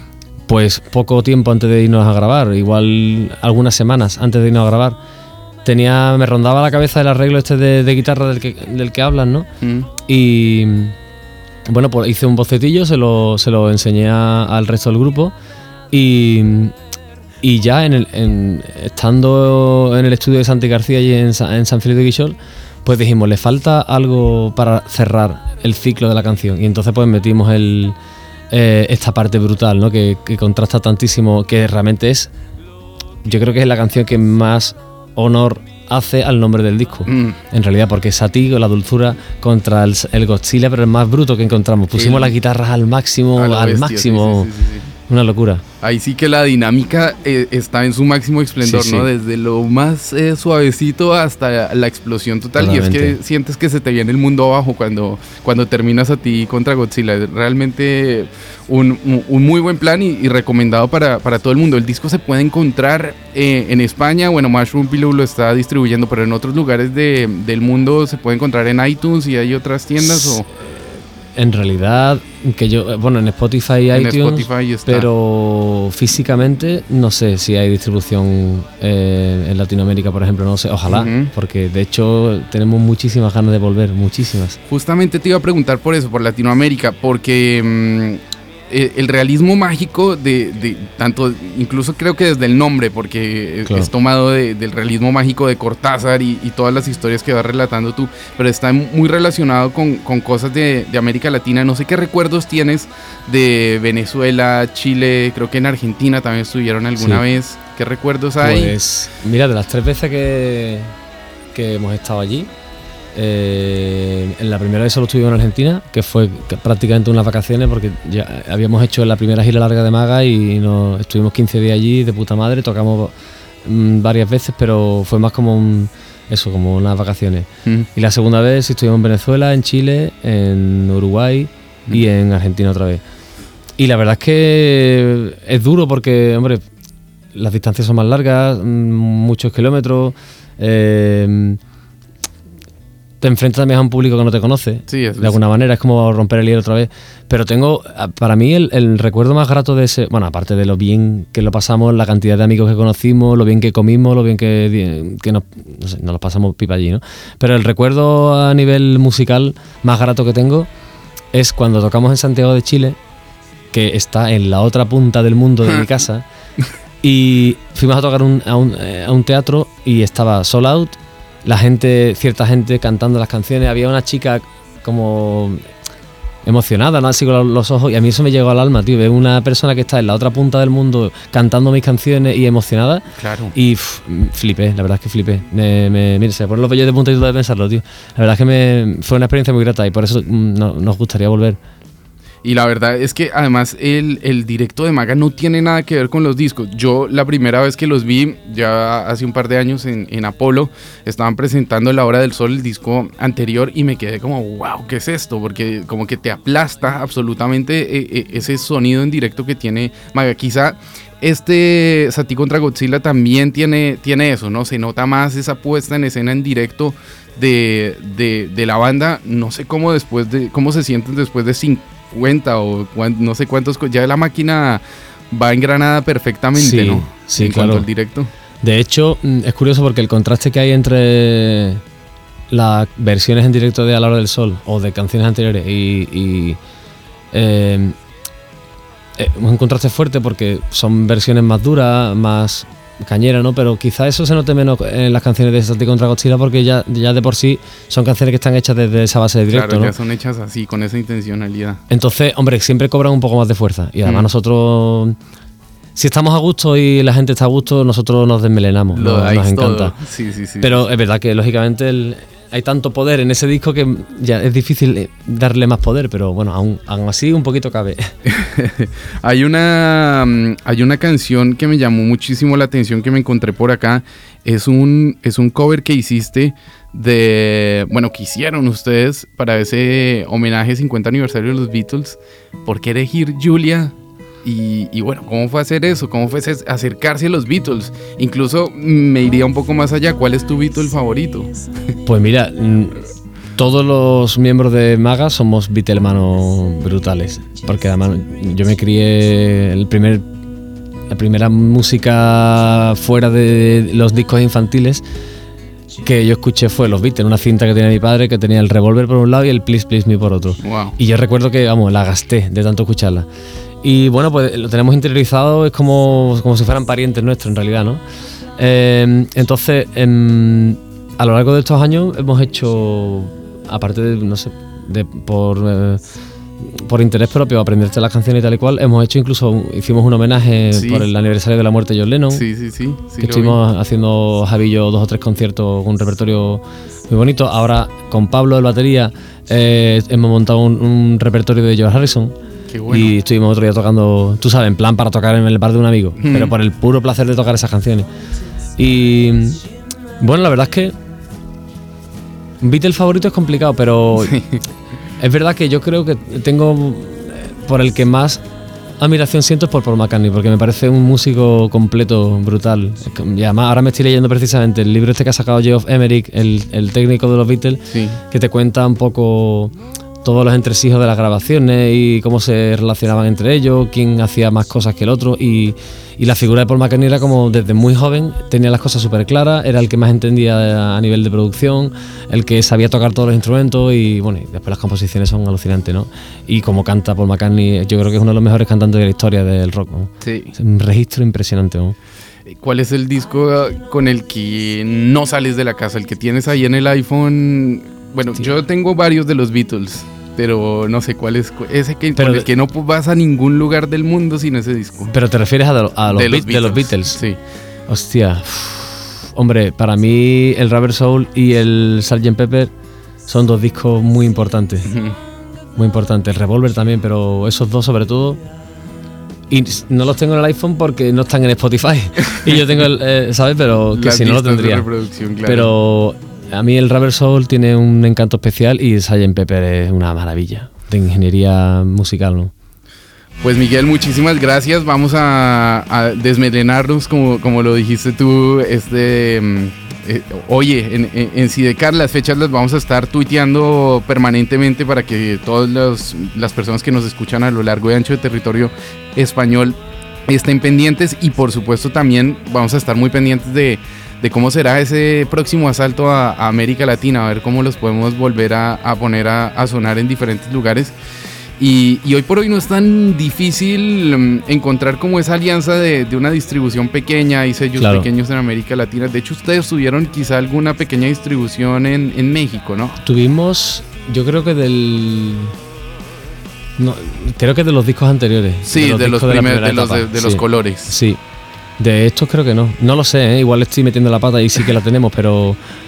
pues poco tiempo antes de irnos a grabar, igual algunas semanas antes de irnos a grabar. Tenía, me rondaba la cabeza el arreglo este de, de guitarra del que, del que hablan, ¿no? Mm. Y bueno, pues hice un bocetillo, se lo, se lo enseñé a- al resto del grupo y, y ya en el, en- estando en el estudio de Santi García y en, Sa- en San Felipe de Guixol, pues dijimos, le falta algo para cerrar el ciclo de la canción. Y entonces pues metimos el, eh, esta parte brutal, ¿no? Que, que contrasta tantísimo, que realmente es, yo creo que es la canción que más honor hace al nombre del disco. Mm. En realidad, porque es Satigo, la dulzura contra el, el Godzilla, pero el más bruto que encontramos. Pusimos las guitarras al máximo, A al bestia, máximo. sí, sí. Una locura. Ahí sí que la dinámica eh, está en su máximo esplendor, Sí, ¿no? Desde lo más eh, suavecito hasta la explosión total. Y es que sientes que se te viene el mundo abajo cuando, cuando terminas a ti contra Godzilla. Es realmente un, un- un muy buen plan y, y recomendado para, para todo el mundo. El disco se puede encontrar eh, en España. Bueno, Mushroom Pillow lo está distribuyendo, pero en otros lugares de- del mundo se puede encontrar en iTunes y hay otras tiendas. O, En realidad, que yo, bueno, en Spotify y En iTunes, Spotify está. pero físicamente no sé si hay distribución eh, en Latinoamérica, por ejemplo, no sé, ojalá, porque de hecho tenemos muchísimas ganas de volver, muchísimas. Justamente te iba a preguntar por eso, por Latinoamérica, porque mm, eh, el realismo mágico de, de tanto, incluso creo que desde el nombre, porque es- Claro. es tomado de- del realismo mágico de Cortázar y, y todas las historias que vas relatando tú, pero está muy relacionado con, con cosas de, de América Latina. No sé qué recuerdos tienes de Venezuela, Chile, creo que en Argentina también estuvieron alguna Sí. vez. ¿Qué recuerdos hay? Pues mira, de las tres veces que, que hemos estado allí, eh, en la primera vez solo estuvimos en Argentina, que fue prácticamente unas vacaciones, porque ya habíamos hecho la primera gira larga de Maga y nos, estuvimos 15 días allí de puta madre, tocamos mm, varias veces, pero fue más como un, eso, como unas vacaciones. Mm. Y la segunda vez estuvimos en Venezuela, en Chile, en Uruguay y en Argentina otra vez. Y la verdad es que es duro porque, hombre, las distancias son más largas, mm, muchos kilómetros. eh, te enfrentas también a un público que no te conoce. Sí, eso de alguna manera es como romper el hielo otra vez. Pero tengo, para mí, el, el recuerdo más grato de ese. Bueno, aparte de lo bien que lo pasamos, la cantidad de amigos que conocimos, lo bien que comimos, lo bien que, que nos, no sé, nos lo pasamos pipa allí, ¿no? Pero el recuerdo a nivel musical más grato que tengo es cuando tocamos en Santiago de Chile, que está en la otra punta del mundo de mi casa. Y fuimos a tocar un- a, un, eh, a un teatro y estaba sold out, la gente, cierta gente cantando las canciones, había una chica como emocionada, ¿no? Así con los- ojos, y a mí eso me llegó al alma, tío, ver una persona que está en la otra punta del mundo cantando mis canciones y emocionada. Claro. Y flipé, la verdad es que flipé. Me, me, mira, se ponen los vellos de punta y todo de pensarlo, tío. La verdad es que me, fue una experiencia muy grata y por eso mm, no- nos gustaría volver. Y la verdad es que además el, el directo de Maga no tiene nada que ver con los discos. Yo la primera vez que los vi, ya hace un par de años en, en Apolo, estaban presentando La Hora del Sol, el disco anterior, y me quedé como, wow, ¿qué es esto? Porque como que te aplasta absolutamente eh, eh, ese sonido en directo que tiene Maga. Quizá este Sati contra Godzilla también tiene, tiene eso, ¿no? Se nota más esa puesta en escena en directo de, de, de la banda. No sé cómo después de, cómo se sienten después de 50 o no sé cuántos, ya la máquina va engranada perfectamente, Sí, ¿no? sí, en claro. cuanto al directo. De hecho, mm, es curioso porque el contraste que hay entre las versiones en directo de A la hora del sol o de canciones anteriores y, y, eh, eh, es un contraste fuerte porque son versiones más duras, más cañeras, ¿no? Pero quizá eso se note menos en las canciones de Sati contra Godzilla porque ya, ya de por sí son canciones que están hechas desde esa base de directo, claro, ¿no? ya son hechas así, con esa intencionalidad. Entonces, hombre, siempre cobran un poco más de fuerza. Y además Mm. nosotros, si estamos a gusto y la gente está a gusto, nosotros nos desmelenamos. Lo nos, nos encanta. Sí, sí, sí. Pero es verdad que, lógicamente, el- hay tanto poder en ese disco que ya es difícil eh, darle más poder. Pero bueno, aún, aún así un poquito cabe. Hay una, mm, hay una canción que me llamó muchísimo la atención que me encontré por acá. Es un, es un cover que hiciste de, bueno, que hicieron ustedes para ese homenaje 50 aniversario de los Beatles. ¿Por qué elegir Julia? Y, y bueno, ¿cómo fue hacer eso? ¿Cómo fue acercarse a los Beatles? Incluso mm, me iría un poco más allá. ¿Cuál es tu Beatle favorito? Pues mira, todos los miembros de Maga somos Beatlemanos brutales. Porque además yo me crié el primer. La primera música fuera de los discos infantiles que yo escuché fue los Beatles, una cinta que tenía mi padre que tenía el revólver por un lado y el Please Please Me por otro. Wow. Y yo recuerdo que, vamos, la gasté de tanto escucharla. Y bueno, pues lo tenemos interiorizado, es como, como si fueran parientes nuestros en realidad, ¿no? Eh, entonces, em, a lo largo de estos años hemos hecho, aparte de, no sé, de, por, eh, por interés propio, aprenderte las canciones y tal y cual, hemos hecho incluso, hicimos un homenaje Sí. por el aniversario de la muerte de John Lennon Sí, sí, sí. sí que vi. estuvimos haciendo Javillo dos o tres conciertos con un repertorio muy bonito. Ahora con Pablo el batería eh, hemos montado un, un repertorio de George Harrison. Bueno. Y estuvimos otro día tocando, tú sabes, en plan para tocar en el bar de un amigo, Mm. pero por el puro placer de tocar esas canciones. Y bueno, la verdad es que Beatle favorito es complicado, pero es verdad que yo creo que tengo eh, por el que más admiración siento es por Paul McCartney, porque me parece un músico completo, brutal. Y además ahora me estoy leyendo precisamente el libro este que ha sacado Geoff Emerick, el, el técnico de los Beatles, Sí. que te cuenta un poco todos los entresijos de las grabaciones y cómo se relacionaban entre ellos, quién hacía más cosas que el otro y, y la figura de Paul McCartney era como desde muy joven tenía las cosas súper claras, era el que más entendía a nivel de producción, el que sabía tocar todos los instrumentos y bueno, y después las composiciones son alucinantes, ¿no? Y como canta Paul McCartney, yo creo que es uno de los mejores cantantes de la historia del rock, ¿no? Sí. Es un registro impresionante, ¿no? ¿Cuál es el disco con el que no sales de la casa? El que tienes ahí en el iPhone. Bueno, yo tengo varios de los Beatles, pero no sé cuál es cu- ese que, Pero con de- el que no vas a ningún lugar del mundo sin ese disco. Pero te refieres a, a los, De los Beat- de los Beatles. Sí. Hostia. Hombre, para mí el Rubber Soul y el Sgt. Pepper son dos discos muy importantes. Muy importantes. El Revolver también, pero esos dos sobre todo. Y no los tengo en el iPhone porque no están en Spotify. y yo tengo el, eh, ¿sabes? Pero que si no lo tendría. claro. Pero a mí el Rubber Soul tiene un encanto especial y Sgt. Pepper es una maravilla de ingeniería musical, ¿no? Pues Miguel, muchísimas gracias. Vamos a, a desmelenarnos, como, como lo dijiste tú. Este, mm, eh, oye, en, en, en Sidecar las fechas las vamos a estar tuiteando permanentemente para que todas los- las personas que nos escuchan a lo largo y ancho de territorio español estén pendientes y por supuesto también vamos a estar muy pendientes de, de cómo será ese próximo asalto a, a América Latina, a ver cómo los podemos volver a, a poner a, a sonar en diferentes lugares. Y, y hoy por hoy no es tan difícil mm, encontrar como esa alianza de, de una distribución pequeña y sellos Claro. pequeños en América Latina. De hecho, ustedes tuvieron quizá alguna pequeña distribución en, en México, ¿no? Tuvimos, yo creo que del. No, creo que de los discos anteriores. Sí, de los primer- de- de los colores. Sí. De estos creo que no. No lo sé, ¿eh? igual estoy metiendo la pata y sí que la tenemos, pero